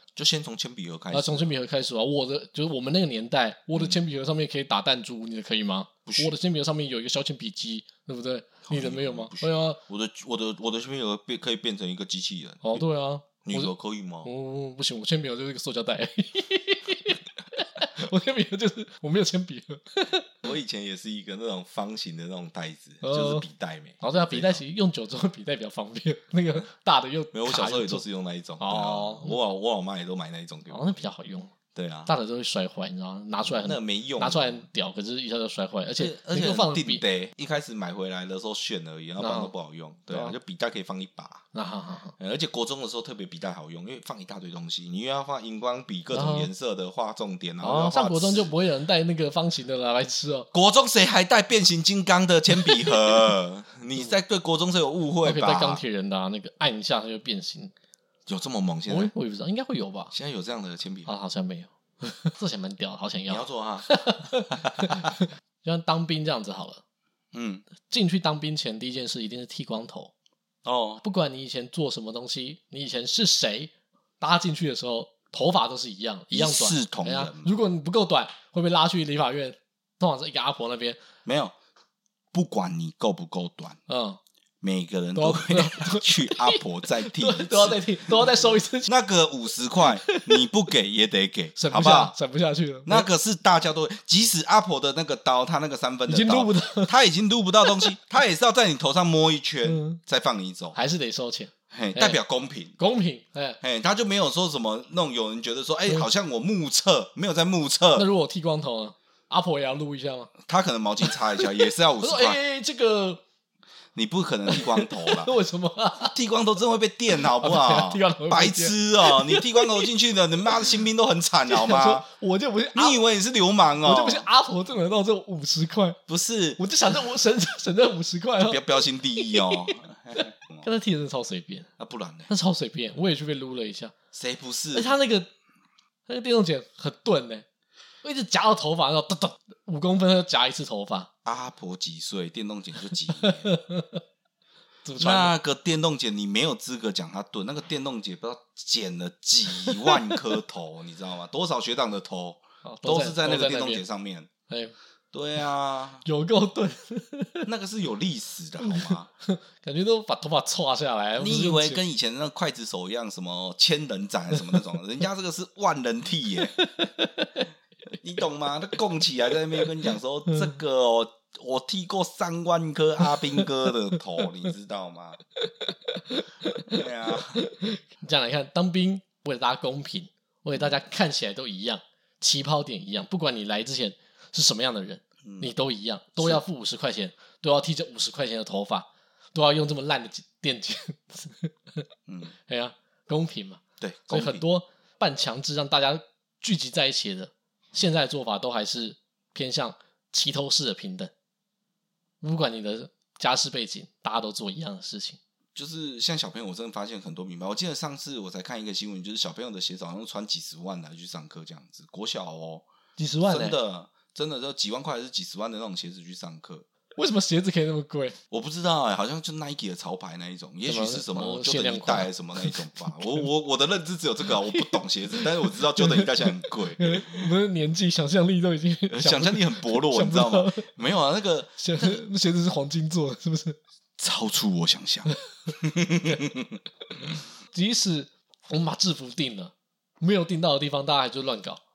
就先从铅笔盒开然后始，从铅笔盒开始啊，我的就是我们那个年代，我的铅笔盒上面可以打弹珠，你的可以吗？不行我的铅笔盒上面有一个小铅笔机，对不对？好你的没有吗不？行对啊，我的我的我的铅笔盒变可以变成一个机器人，哦，对啊，女我的可以吗？哦不行，我铅笔盒就是一个塑胶袋， 我铅笔盒就是我没有铅笔盒，我以前也是一个那种方形的那种袋子，哦就是笔袋没。然后对啊，笔袋其实用久之后笔袋比较方便，那个大的又没有，我小时候也都做，是用那一种。哦对啊我老我老妈也都买那一种给然我。后那比较好用，对啊，大的都会摔坏，你知道吗？拿出来很那没用，拿出来很屌，可是一下就摔坏，而而且而能且够放的定笔，的。一开始买回来的时候炫而已，然后放都不好用。对哦啊，就笔袋可以放一把。那好好好，呃而且国中的时候特别笔袋好用，因为放一大堆东西，你又要放荧光笔、各种哦颜色的画重点，啊然后又哦要，上画国中字就不会有人带那个方形的了来吃哦。国中谁还带变形金刚的铅笔 盒？你在对国中是有误会哦可以吧？带钢铁人的、啊、那个按一下它就变形，有这么猛？现我在也我也不知道，应该会有吧？现在有这样的铅笔盒啊，，好像没有， 这想蛮屌的，好想你要，要做 啊哈？就像当兵这样子好了。嗯，进去当兵前第一件事一定是剃光头，哦，不管你以前做什么东西，你以前是谁，搭进去的时候，头发都是一样，一样短，一视同仁哎呀如果你不够短，会被拉去理发院，通常是一个阿婆那边，没有，不管你够不够短，嗯，每个人都要都会 去阿婆再 剃都一都要再次。，剃，都要再收一次那个五十块，你不给也得给， 省好不不下好，？省不下去了，那个是大家都，即使阿婆的那个刀，她那个三分已的经刀撸不，到，她已经撸不到 东西，她也是要在你头上摸一圈嗯，再放你走，还是得收钱，嘿，代表公平。公平，哎。哎，他就没有说什么弄，有人觉得说，哎，嗯好像我目测没有在目 那测，如果我剃光头呢？阿婆也要撸一下吗？他可能毛巾擦一下也是要五 我十说，哎、块，这个 你不可能剃光头啦，为什么、啊？剃光头真的会被电好不啊 对啊好剃光头会？被白电痴哦，你剃光头进去的，你妈的新兵都很惨好 想说吗？我就不是阿你以为你是流氓哦？啊我就不信阿婆挣得到这五十块， 不是，我就想着我省 省这五十块啊不要。标新立异哦。 啊刚才剃的真的超随便，那不然呢？那超随便，我也去被撸了一下。谁不而且是？哎他那个那个电动剪很钝呢、我一直夹到头发，然后咚 咚五公分，他就夹一次头发，阿婆几岁？电动剪就几年？ 怎么穿的？那个电动剪你没有资格讲他钝，那个电动剪不知道剪了几万颗 头，你知道吗？多少学长的头好都在是在那哦都个在电动剪边，上面。哎，对啊，有够钝，那个是有历史的好吗？感觉都把头发歘下来。不你是以为剪跟以前那个刽子手一样，什么千人斩还是什么那种？人家这个是万人剃耶，你懂吗？他供起来在那边跟你讲说，这个哦，我剃过三万颗阿兵哥的头，你知道吗？对啊，这样来看，当兵为了大家公平，为了大家看起来都一样，起跑点一样，不管你来之前是什么样的人，嗯你都一样，都要付五十块钱，都要剃这五十块钱的头发，都要用这么烂的电剪， 嗯，哎呀，公平嘛。对，所以公平很多半强制让大家聚集在一起的，现在的做法都还是偏向齐头式的平等，不管你的家世背景，大家都做一样的事情。就是像小朋友，我真的发现很多明白。我记得上次我才看一个新闻，就是小朋友的鞋子好像穿几十万来去上课这样子，国小哦，几十万、欸，真的真的就几万块还是几十万的那种鞋子去上课。为什么鞋子可以那么贵？我不知道哎、好像就 Nike 的潮牌那一种，也许是什么哦 Jordan 限量一代款还是什么那一种吧。我我我的认知只有这个啊，我不懂鞋子，但是我知道 Jordan 一代现在很贵， 我们的年纪、想象力都已经想象力很薄弱，呃想你不知道吗？没有啊，那个想那鞋子是黄金做的，是不是？超出我想象。即使我们把制服定了，没有定到的地方，大家还就乱搞。